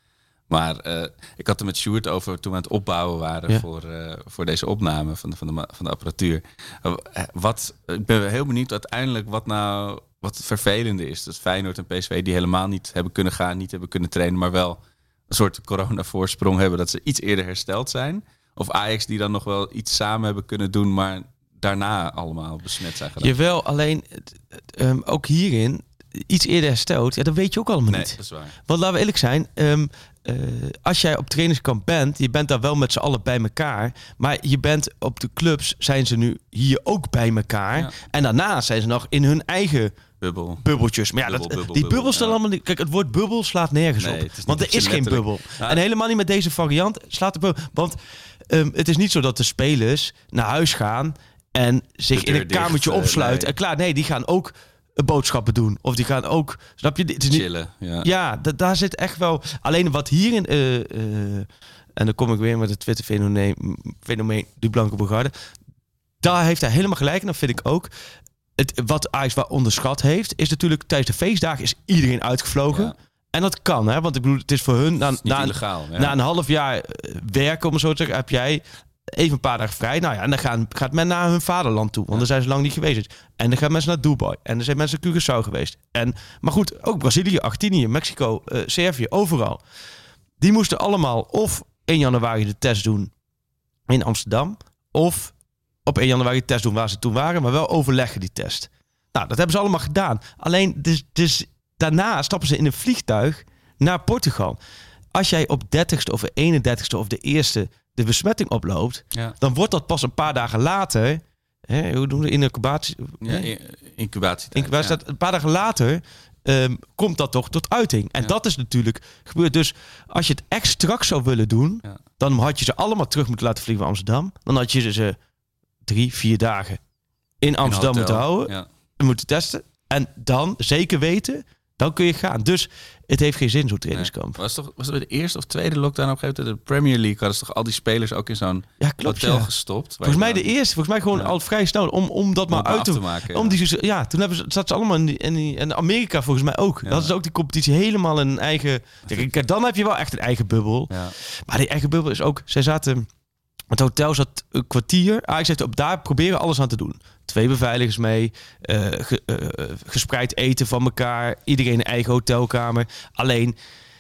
Maar uh, ik had er met Sjoerd over toen we aan het opbouwen waren voor, uh, voor deze opname van de, van de, van de apparatuur. wat, ik ben heel benieuwd uiteindelijk wat nou wat vervelende is. Dat Feyenoord en PSV die helemaal niet hebben kunnen gaan, niet hebben kunnen trainen, maar wel een soort corona-voorsprong hebben dat ze iets eerder hersteld zijn. Of Ajax die dan nog wel iets samen hebben kunnen doen, maar daarna allemaal besmet zijn geraakt. Jawel, alleen um, ook hierin iets eerder hersteld, ja, dat weet je ook allemaal nee, niet. Dat is waar. Want laten we eerlijk zijn, um, uh, als jij op trainingskamp bent, je bent daar wel met z'n allen bij elkaar, maar je bent op de clubs zijn ze nu hier ook bij elkaar. Ja. En daarna zijn ze nog in hun eigen Bubbel. Bubbeltjes. Maar ja, dat, die bubbels staan allemaal niet. Kijk, het woord bubbel slaat nergens op. Want er is geen bubbel. En helemaal niet met deze variant slaat de bubbel. Want um, het is niet zo dat de spelers naar huis gaan en zich in een kamertje dicht, opsluiten. Nee. En klaar, nee, die gaan ook boodschappen doen. Of die gaan ook, snap je? Het is niet, Chillen, ja. Ja, daar zit echt wel... Alleen wat hierin... Uh, uh, en dan kom ik weer met het Twitter-fenomeen fenomeen, die Blanke. Daar heeft hij helemaal gelijk. En dat vind ik ook het, wat Ajax wel onderschat heeft, is natuurlijk tijdens de feestdagen is iedereen uitgevlogen. En dat kan, hè? Want ik bedoel, het is voor hun na, na, illegaal, ja. na een half jaar eh, werken, om zo te zeggen, heb jij even een paar dagen vrij. Nou ja, en dan gaan, gaat men naar hun vaderland toe, want ja. daar zijn ze lang niet geweest. En dan gaan mensen naar Dubai. En er zijn mensen naar Curaçao geweest. En, maar goed, ook Brazilië, Argentinië, Mexico, uh, Servië, overal. Die moesten allemaal of 1 januari de test doen in Amsterdam, of op 1 januari test doen waar ze toen waren, maar wel overleggen die test. Nou, dat hebben ze allemaal gedaan. Alleen, dus, dus daarna stappen ze in een vliegtuig naar Portugal. Als jij op 30ste of 31ste of de eerste de besmetting oploopt, ja. dan wordt dat pas een paar dagen later. Hè, hoe doen we incubatie? Ja, incubatie. incubatie ja. Een paar dagen later um, komt dat toch tot uiting. En ja. dat is natuurlijk gebeurd. Dus als je het echt straks zou willen doen, dan had je ze allemaal terug moeten laten vliegen van Amsterdam. Dan had je ze drie, vier dagen in Amsterdam moeten houden. Ja. Moeten testen. En dan zeker weten, dan kun je gaan. Dus het heeft geen zin, zo'n trainingskamp. Was, toch, was het de eerste of tweede lockdown op een gegeven moment? De Premier League hadden ze toch al die spelers ook in zo'n ja, hotel gestopt? Volgens mij de eerste. Volgens mij gewoon al vrij snel. Om, om dat maar uit te, maken. Om die, ja, toen hebben ze, zat ze allemaal in, die, in, die, in Amerika volgens mij ook. Dat is ook die competitie helemaal een eigen... Kijk, dan heb je wel echt een eigen bubbel. Maar die eigen bubbel is ook... Zij zaten het hotel zat een kwartier. Ajax heeft op daar proberen alles aan te doen. Twee beveiligers mee, uh, ge, uh, gespreid eten van elkaar, iedereen een eigen hotelkamer. Alleen,